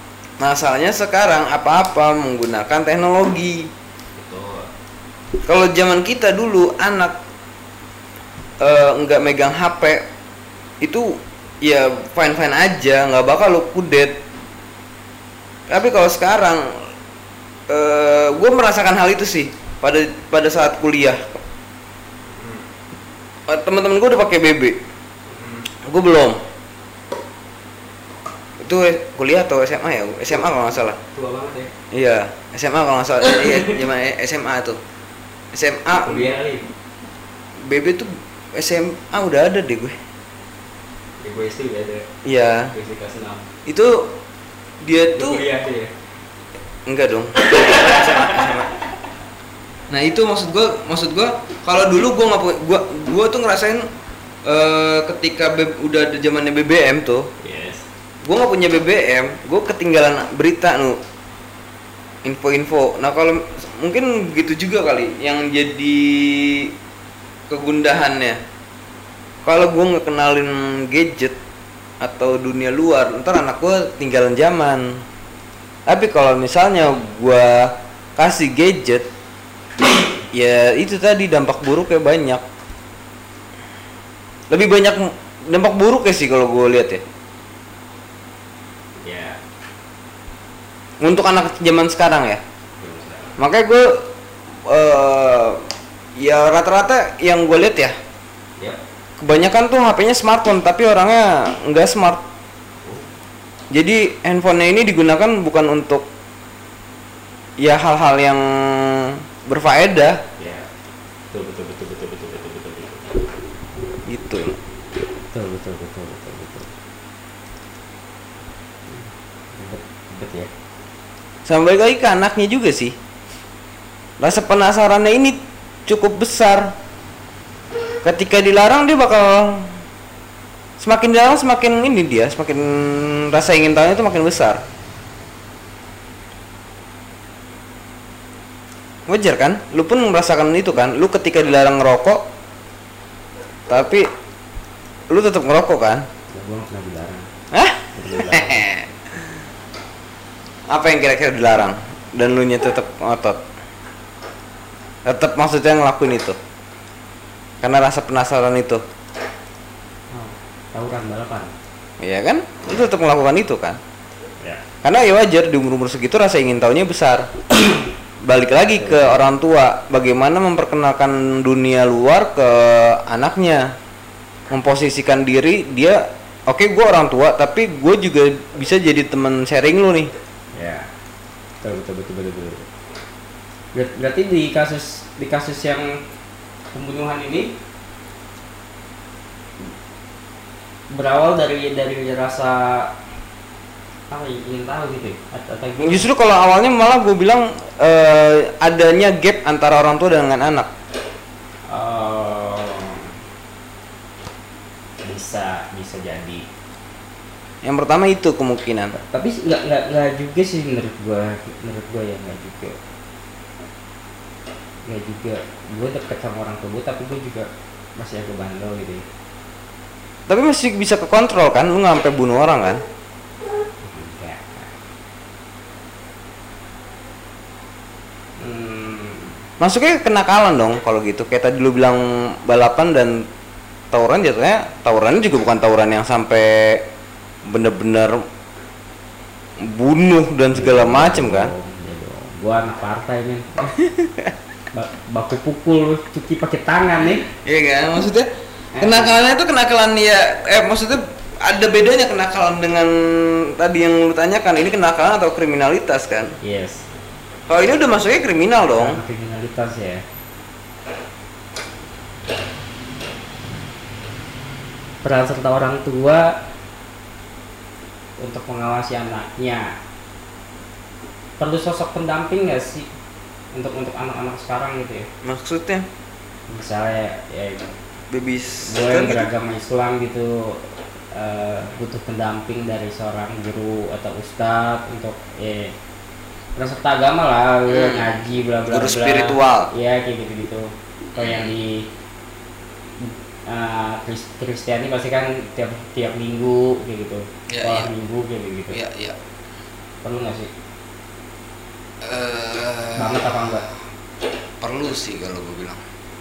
Masalahnya sekarang apa-apa menggunakan teknologi Kalau zaman kita dulu anak eh, nggak megang HP itu ya fine fine aja nggak bakal lu kudet. Tapi kalau sekarang eh gue merasakan hal itu sih pada pada saat kuliah. Eh, teman-teman gue udah pakai BB gue belum. Itu kuliah atau SMA ya? SMA kalau nggak salah. Tua banget ya. Iya SMA kalau nggak salah. Iya zaman SMA tuh SMA BB tuh SMA udah ada deh gue. Ya gue SD udah ada. Iya. Gue itu dia tuh kuliah tuh ya? Enggak dong. SMA, SMA. nah itu maksud gue maksud gue kalau dulu gue nggak gua gua tuh ngerasain eh, ketika B- udah ada zamannya BBM tuh yes. gue nggak punya BBM gue ketinggalan berita nu info-info. Nah kalau mungkin gitu juga kali yang jadi kegundahannya. Kalau gue nggak kenalin gadget atau dunia luar ntar anak gue tinggalan zaman. Tapi kalau misalnya gue kasih gadget ya itu tadi dampak buruknya banyak. Lebih banyak dampak buruk ya sih kalau gue lihat ya. Ya. Untuk anak zaman sekarang ya makanya gue uh, ya rata-rata yang gue lihat ya, ya kebanyakan tuh HP-nya smartphone tapi orangnya nggak smart. Jadi handphonenya ini digunakan bukan untuk ya hal-hal yang berfaedah. Ya. Betul betul betul betul betul betul betul, gitu. Betul betul betul betul betul. Ya. Sama balik lagi ke anaknya juga sih rasa penasarannya ini cukup besar. Ketika dilarang dia bakal semakin dilarang semakin ini dia semakin rasa ingin tahu itu makin besar. Wajar kan? Lu pun merasakan itu kan? Lu ketika dilarang ngerokok tapi lu tetap ngerokok kan? Ya pernah dilarang. Hah? Apa yang kira-kira dilarang? Dan lu nya tetap ngotot tetap maksudnya ngelakuin itu. Karena rasa penasaran itu. Oh, tawuran balapan. Iya kan? Lu tetap melakukan itu kan? Ya karena ya wajar di umur umur segitu rasa ingin tahunya besar. Balik lagi ke orang tua. Bagaimana memperkenalkan dunia luar ke anaknya? Memposisikan diri dia oke gue orang tua tapi gue juga bisa jadi teman sharing lu nih. Ya betul betul betul betul berarti di kasus di kasus yang pembunuhan ini berawal dari dari rasa apa ya, ingin tahu gitu ya? atau, atau gimana? Justru kalau awalnya malah gue bilang eh, adanya gap antara orang tua dengan anak. Oh, bisa bisa jadi Yang pertama itu kemungkinan. tapi nggak nggak nggak juga sih menurut gua menurut gua ya nggak juga nggak juga gua deket sama orang tua gua tapi gua juga masih agak bandel gitu ya Tapi masih bisa kekontrol kan, lu nggak sampai bunuh orang kan? hmm, Masuknya kenakalan dong kalau gitu. Kayak tadi lu bilang balapan dan tawuran jatuhnya tawurannya juga bukan tawuran yang sampai bener-bener bunuh dan segala macem kan. Dong. gua anak partai Ba- baku pukul cuci pakai tangan nih Iya kan? Maksudnya kenakalannya itu kenakalan ya eh maksudnya ada bedanya kenakalan dengan tadi yang lu tanyakan ini kenakalan atau kriminalitas kan? yes Kalau ini udah masuknya kriminal dong. Karena kriminalitas ya peran serta orang tua untuk mengawasi anaknya perlu sosok pendamping nggak sih untuk untuk anak-anak sekarang gitu ya Maksudnya misalnya ya baby gue yang beragama Islam gitu eh, butuh pendamping dari seorang guru atau ustadz untuk eh peran serta agama lah lu Hmm. ngaji bla bla Guru spiritual. iya kayak gitu gitu kalau yang di Kris- Kristiani pasti kan tiap tiap minggu kayak gitu Iya, sekolah iya. minggu kayak gitu Iya, iya. perlu nggak sih Banget apa enggak perlu sih kalau gue bilang.